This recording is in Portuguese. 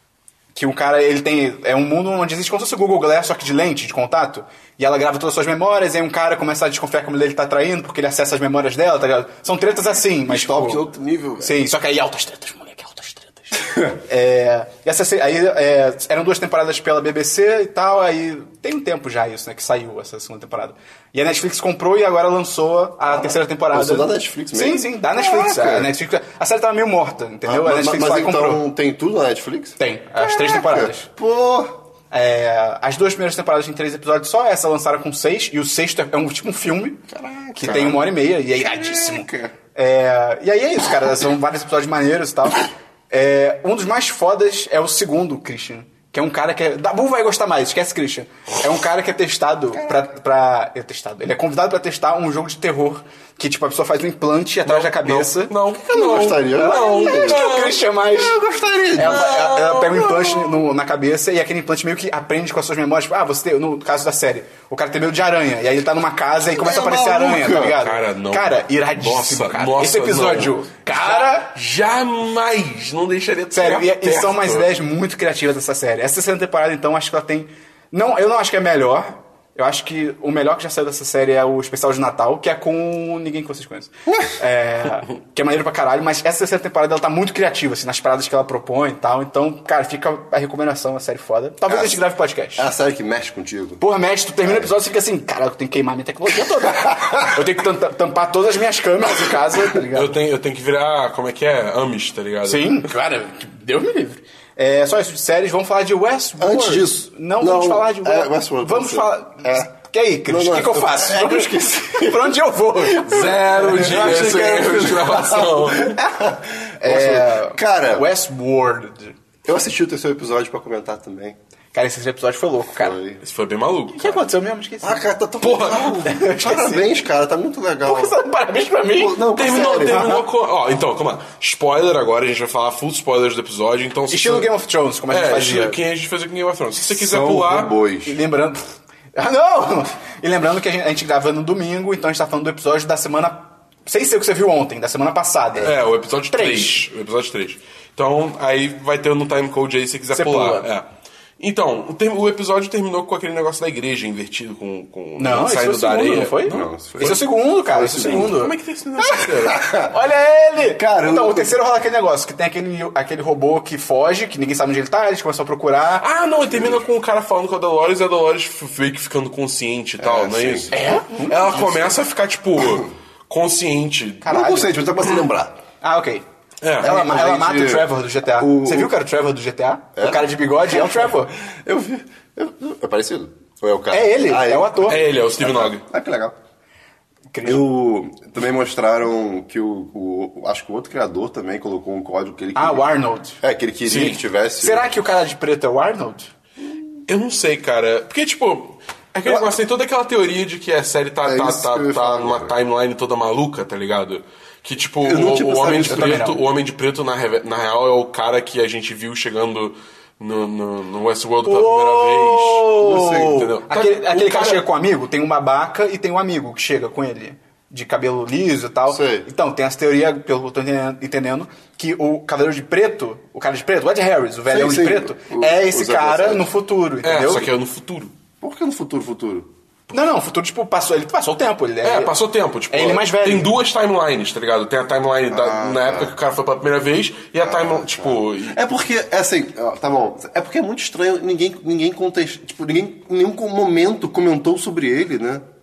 Que o cara, ele tem. É um mundo onde existe como se fosse o Google Glass, só que de lente, de contato. E ela grava todas as suas memórias, e aí um cara começa a desconfiar que a mulher dele tá traindo, porque ele acessa as memórias dela, tá ligado? São tretas assim, mas. Top de tipo, outro nível, velho. Sim, só que aí altas tretas, moleque, altas tretas. é, e essa, se- aí, é, eram duas temporadas pela BBC e tal, aí tem um tempo já isso, né, que saiu essa segunda temporada. E a Netflix comprou e agora lançou a terceira temporada. lançou da Netflix mesmo? Sim, sim, da Netflix. é. Caraca. A, Netflix a série tava meio morta, Ah, entendeu? a mas, Netflix mas lá e então comprou. É. tem tudo na Netflix? Tem, as três temporadas. Pô! É, as duas primeiras temporadas têm três episódios só, essa lançaram com seis, e o sexto é, é um tipo um filme Caraca. que tem uma hora e meia, e é iradíssimo. Caraca. É, e aí é isso, cara. São vários episódios maneiros e tal. É, um dos mais fodas é o segundo, Christian. Que é um cara que é. Dabu vai gostar mais, esquece Christian. É um cara que é testado pra, pra. É testado. Ele é convidado pra testar um jogo de terror. Que, tipo, a pessoa faz um implante atrás da cabeça. Não, eu não gostaria? Não, Eu acho que é o não. Christian, É, mas. gostaria de. Ela, ela- ela pega um implante no- na cabeça e aquele implante meio que aprende com as suas memórias. Tipo, ah, você tem, no caso da série, o cara tem medo de aranha. E aí ele tá numa casa e começa a É aparecer maluca. aranha, tá ligado? Cara, não. Cara, iradíssimo, Nossa, cara. nossa, Esse episódio, não. cara... Ja- jamais não deixaria de Sério, chegar e, e são perto. umas ideias muito criativas dessa série. Essa segunda temporada, então, acho que ela tem... Não, eu não acho que é a melhor. Eu acho que o melhor que já saiu dessa série é o especial de Natal, que é com ninguém que vocês conhecem. É, que é maneiro pra caralho, mas essa terceira temporada ela tá muito criativa, assim, nas paradas que ela propõe e tal. Então, cara, fica a recomendação, a série foda. Talvez a gente grave podcast. É a série que mexe contigo. Porra, Matt, tu termina o episódio e fica assim, cara, eu tenho que queimar minha tecnologia toda. eu tenho que tam- tampar todas as minhas câmeras em casa, tá ligado? Eu tenho, eu tenho que virar, como é que é? Amish, tá ligado? Sim, cara, Deus me livre. É só isso de séries, vamos falar de Westworld. Antes disso. Não, Não, vamos falar de é, Westworld, Vamos você. falar. É. Que aí, Cris? Não, O não, que, que eu eu- faço? é que eu esqueci. pra onde eu vou? Zero de Eu achei que era erro de final. gravação. É, Cara, Westworld. eu assisti o terceiro episódio pra comentar também. Cara, esse episódio foi louco, cara. Foi. Isso foi bem maluco. O que aconteceu mesmo? Esqueci. Ah, cara, tá tão Porra! legal. Eu esqueci. Parabéns, cara, tá muito legal. Por que você tá dando parabéns pra mim? Pô, não, Terminou, sério. terminou com. Ó, então, calma lá. Spoiler agora, a gente vai falar full spoilers do episódio, então. se Estilo você- Game of Thrones, como a gente É, fazia. estilo quem a gente fez aqui em Game of Thrones. Se você quiser São pular. robôs. E lembrando. Ah, não! E lembrando que a gente, a gente grava no domingo, então a gente tá falando do episódio da semana. Sem ser o que você viu ontem, da semana passada. É, o episódio Três. 3. O episódio 3. Então, aí vai ter no time code aí se quiser Você pular. pula. É. Então, o, ter- o episódio terminou com aquele negócio da igreja invertido com. com Não, esse foi o saindo da segundo, areia. não foi? Não, esse foi- Esse é o segundo, cara. Esse é o segundo. segundo. Como é que tem esse negócio? cara? Olha ele! Cara, então, eu- o terceiro rola aquele negócio, que tem aquele, aquele robô que foge, que ninguém sabe onde ele tá, eles começam a procurar. Ah, não, e termina com o cara falando com a Dolores e a Dolores f- meio que ficando consciente e tal, não é sim. isso? É? Ela começa a ficar, tipo, consciente. Não Caralho. consciente, mas tá pra se lembrar. Ah, ok. É. Ela, Aí, ma- a ela gente- mata o Trevor do GTA. O- Você viu que era o Trevor do GTA? O cara de bigode é o Trevor. Eu vi. eu- eu- é parecido? Ou é o cara? É ele, Ah, é o ator. É ele, é o Steve Nog. Ah, que legal. Cris. Eu também mostraram que o, o- Acho que o outro criador também colocou um código que ele Ah, queria. o Arnold. É, que ele queria Sim. que tivesse. Será que o cara de preto é o Arnold? Eu não sei, cara. Porque, tipo, aquele Eu- negócio tem toda aquela teoria de que a série tá, É tá, isso tá, que eu ia tá falar, numa cara. timeline toda maluca, tá ligado? Que, tipo, Eu não o, tinha o pensado homem de nisso, eu também preto, não. o Homem de Preto, na, re- na real, é o cara que a gente viu chegando no, no, no Westworld pela primeira vez. Uou! Não sei, entendeu? Aquele, Tá- o aquele cara cara- que chega com um amigo, tem um babaca e tem um amigo que chega com ele. De cabelo liso e tal. Sei. Então, tem essa teoria, pelo que eu tô entendendo, entendendo, que o Cavaleiro de Preto, o cara de preto, o Ed Harris, o velhão Sim, de sim. preto, O- é esse os cara adolescentes. no futuro, É, entendeu? só que é no futuro. Por que no futuro, futuro? Não, não, o futuro, tipo, passou, ele passou o tempo. Ele É, passou tempo, tipo. É ele mais velho. Tem duas timelines, tá ligado? Tem a timeline da, Ah, na época tá. que o cara foi pela primeira vez e Ah, a timeline, tá. tipo. e- É porque, é assim, ó, tá bom. É porque é muito estranho, ninguém, ninguém contest... tipo, ninguém em nenhum momento comentou sobre ele, né?